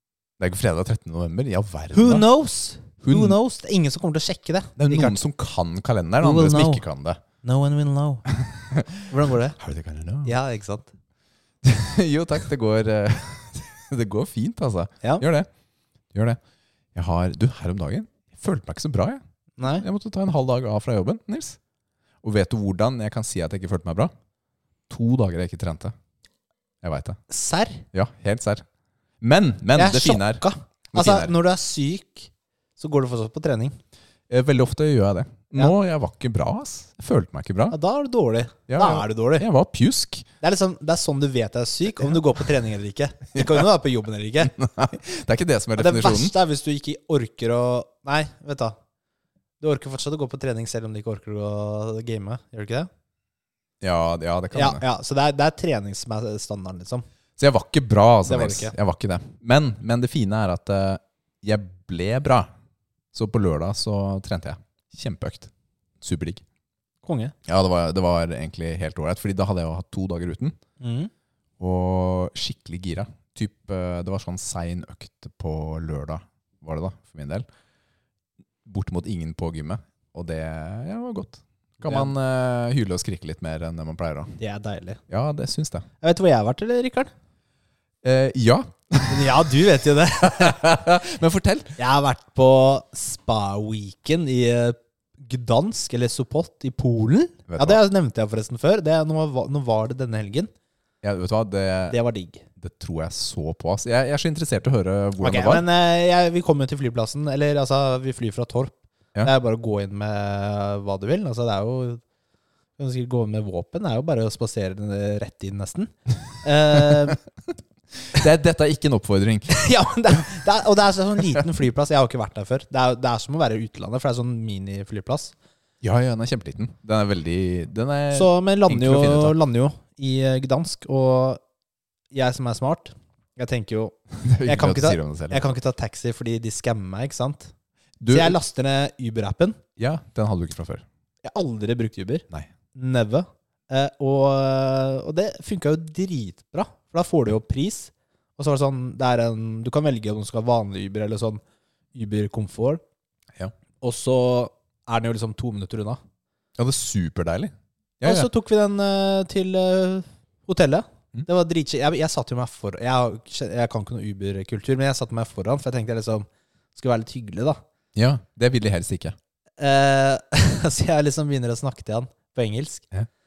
Det er ikke fredag 13. november. I all verden. Who da. knows? Who Hun- knows? Det er ingen som kommer til å sjekke det. Det er jo Rikard. noen som kan kalenderen, Who og andre will som know? ikke kan det. No one will know. Hvordan går det? How they gonna know? Ja, ikke sant? jo takk, det går eh, Det går fint, altså. Ja. Gjør det. Gjør det. Jeg har Du, her om dagen Jeg følte meg ikke så bra, jeg. Nei? Jeg måtte ta en halv dag av fra jobben, Nils. Og vet du hvordan jeg kan si at jeg ikke følte meg bra? To dager jeg ikke trente. Jeg veit det. Serr? Ja, helt serr. Men, men Jeg det er fine er, sjokka. det Altså, fine er når du er syk, så går du fortsatt på trening. eh, Veldig ofte gjør jeg det. Ja. Nå, jeg var ikke bra, ass. Jeg følte meg ikke bra. Ja, da er du dårlig. Ja, Da ja. er du dårlig. Jeg var pjusk. Det er, liksom, det er sånn du vet jeg er syk, om du går på trening eller ikke. Du kan jo være på jobben eller ikke. Nei, det er ikke det som Og er Det definisjonen. verste er hvis du ikke orker å Nei, vet du. hva. Du orker fortsatt å gå på trening selv om du ikke orker å game. Gjør du ikke det? Ja, ja, det kan Ja, hende. ja, Så det er, det er trening som er standarden, liksom. Så jeg var ikke bra, altså, Det var du Nils. ikke. Jeg var ikke det. Men, men det fine er at eh, jeg ble bra. Så på lørdag så trente jeg. Kjempeøkt. Superdigg. Konge. Ja, det var, det var egentlig helt ålreit, Fordi da hadde jeg jo hatt to dager uten. Mm. Og skikkelig gira. Typ, eh, det var sånn sein økt på lørdag, var det da, for min del. Bortimot ingen på gymmet. Og det ja, var godt. Kan Ja. man eh, hyle og skrike litt mer enn det man pleier, da? Det er deilig. Ja, det syns jeg. Jeg vet hvor jeg har vært, eller, Rikard? Eh, ja. Ja, du vet jo det. Men fortell. Jeg har vært på spa-weekend i eh, Gdansk, eller Sopot, i Polen. Vet, Ja, du hva? Det nevnte jeg forresten før. Det, nå, var, nå var det denne helgen. Ja, vet du hva? Det, det, Det var digg. tror jeg så på. ass. Jeg, jeg er så interessert i å høre hvordan Ok, det var. Men eh, jeg, vi kommer jo til flyplassen, eller altså, vi flyr fra Torp. Ja. Det er bare å gå inn med hva du vil. Altså, det er jo du kan sikkert gå inn med våpen. Det er jo bare å spasere den rett inn, nesten. Eh, Det, dette er ikke en oppfordring. ja, men det, er- det er, og det er sånn liten flyplass. Jeg har ikke vært der før. Det er, det er som å være i utlandet, for det er sånn miniflyplass. Ja, ja, den er kjempeliten. Den er veldig den er, Så vi lander enkel Eh, å finne ut jo, av. lander jo i eh, Gdansk, og jeg som er smart, jeg tenker jo jeg kan ikke ta- Jeg kan ikke ta taxi fordi de skammer meg, ikke sant? Du, Så jeg laster ned Uber-appen. ja, den hadde du ikke fra før. Jeg har aldri brukt Uber. Nei. Never. Eh, og, eh, og det funka jo dritbra, for da får du jo pris. Og så var det sånn det er en, Du kan velge om du skal ha vanlig Uber eller sånn Uber Comfort. Ja. Og så er den jo liksom to minutter unna. Ja, det er superdeilig. Ja, Og ja. så tok vi den eh, til eh, hotellet. Mm. Det var dritkjipt. Jeg, jeg satte jo meg for Jeg, har ikke- jeg kan ikke noe Uber-kultur, men jeg satte meg foran, for jeg tenkte jeg liksom skulle være litt hyggelig, da. ja, det vil de helst ikke. Eh, så jeg liksom begynner å snakke til han på engelsk. Ja.